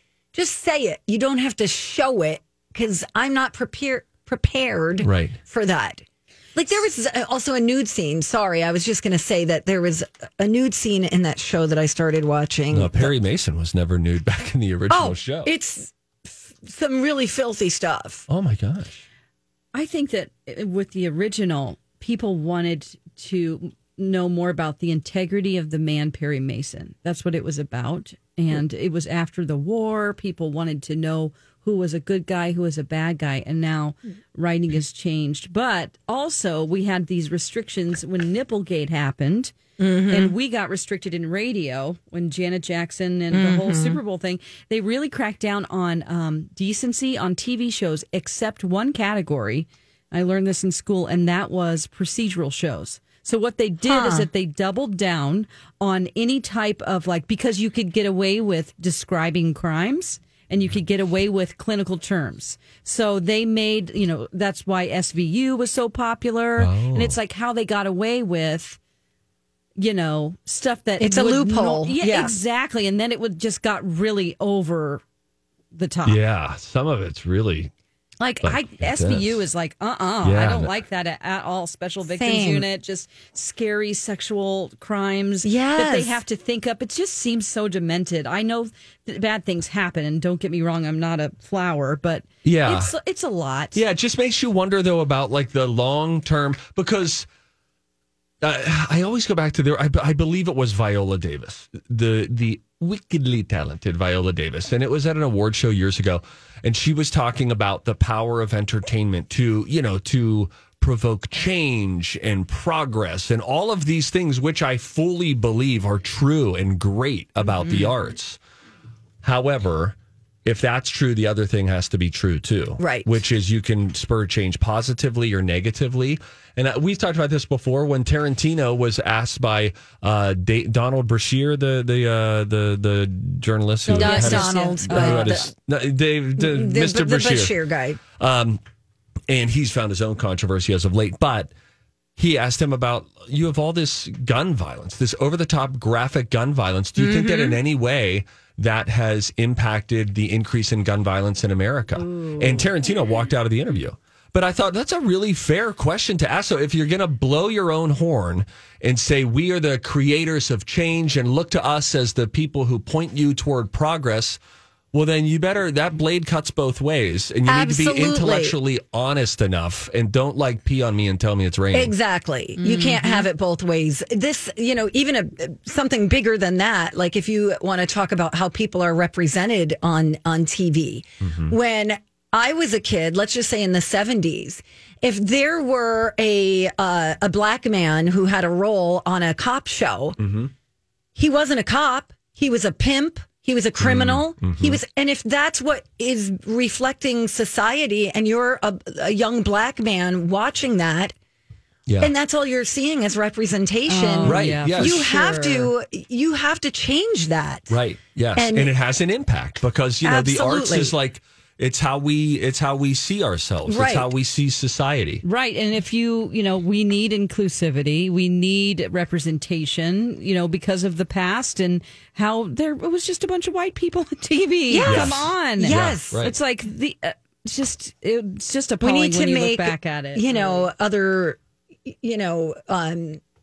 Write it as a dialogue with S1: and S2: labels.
S1: just say it. You don't have to show it because I'm not prepared prepared
S2: Right.
S1: for that. Like there was uh, also a nude scene. Sorry, I was just going to say that there was a nude scene in that show that I started watching.
S2: No, Perry Mason was never nude back in the original
S1: oh,
S2: show.
S1: it's f- some really filthy stuff.
S2: oh my gosh.
S3: I think that uh, with the original, people wanted to know more about the integrity of the man Perry Mason. That's what it was about. And it was after the war. People wanted to know who was a good guy, who was a bad guy. And now writing has changed. But also, we had these restrictions when Nipplegate happened. And we got restricted in radio when Janet Jackson and the whole Super Bowl thing. They really cracked down on um, decency on TV shows, except one category. I learned this in school, and that was procedural shows. So what they did is that they doubled down on any type of like because you could get away with describing crimes and you could get away with clinical terms. So they made, you know, that's why SVU was so popular and it's like how they got away with you know, stuff that
S1: It's a
S3: would nor-
S1: loophole.
S3: yeah,
S1: Yeah.
S3: exactly. And then it would just got really over the top.
S2: Yeah, some of it's really
S3: Like,
S2: Like
S3: I SBU
S2: this.
S3: is like, uh uh I
S2: Yeah.
S3: don't like that at, at all. Special victims
S1: Same.
S3: unit, just scary sexual crimes that they
S1: Yes.
S3: have to think up. It just seems so demented. I know th- bad things happen, and don't get me wrong, I'm not a flower, but
S2: Yeah.
S3: it's, it's a lot.
S2: Yeah, it just makes you wonder though about like the long term because uh, I always go back to there. I, b- I believe it was Viola Davis, the the wickedly talented Viola Davis, and it was at an award show years ago, and she was talking about the power of entertainment to you know to provoke change and progress and all of these things which I fully believe are true and great about the arts. However, if that's true, the other thing has to be true too.
S1: Right.
S2: Which is you can spur change positively or negatively. And uh, we've talked about this before when Tarantino was asked by uh, da- Donald Brashear, the the uh, the the journalist who
S1: Not
S2: had his-
S1: Donald,
S2: who had
S1: but
S3: uh,
S2: his- no, Dave- the-
S1: The,
S2: Mr.
S1: the
S2: Brashear Um,
S1: Bashir guy.
S2: and he's found his own controversy as of late. But he asked him about you have all this gun violence, this over the top graphic gun violence. Do you think that in any way that has impacted the increase in gun violence in America? And Tarantino walked out of the interview. But I thought that's a really fair question to ask. So if you're going to blow your own horn and say we are the creators of change and look to us as the people who point you toward progress, well then you better that blade cuts both ways and you need to be
S1: Absolutely.
S2: intellectually honest enough and don't like pee on me and tell me it's raining.
S1: Exactly. You can't have it both ways. This, you know, even a something bigger than that. Like if you want to talk about how people are represented on on TV, when I was a kid, let's just say in the seventies, if there were a uh, a black man who had a role on a cop show, he wasn't a cop. He was a pimp. He was a criminal. He was, and if that's what is reflecting society, and you're a, a young black man watching that,
S2: yeah. Oh,
S1: and that's all you're seeing is representation.
S2: right. Yeah.
S3: yeah,
S1: You
S2: sure.
S1: have to you have to change that.
S2: Right. Yes. And,
S1: And-
S2: it has an impact because you know the arts
S1: Absolutely.
S2: is like it's how we it's how we see ourselves. It's
S1: Right.
S2: how we see society.
S3: Right. And if you, you know, we need inclusivity, we need representation, you know, because of the past and how there it was just a bunch of white people on TV.
S1: Yes.
S3: Come on.
S1: Yes.
S2: Yeah, right.
S3: It's like the, uh, it's just, it's just
S1: We
S3: appalling
S1: need to
S3: when you
S1: make
S3: look back at it.
S1: You know, other you know, um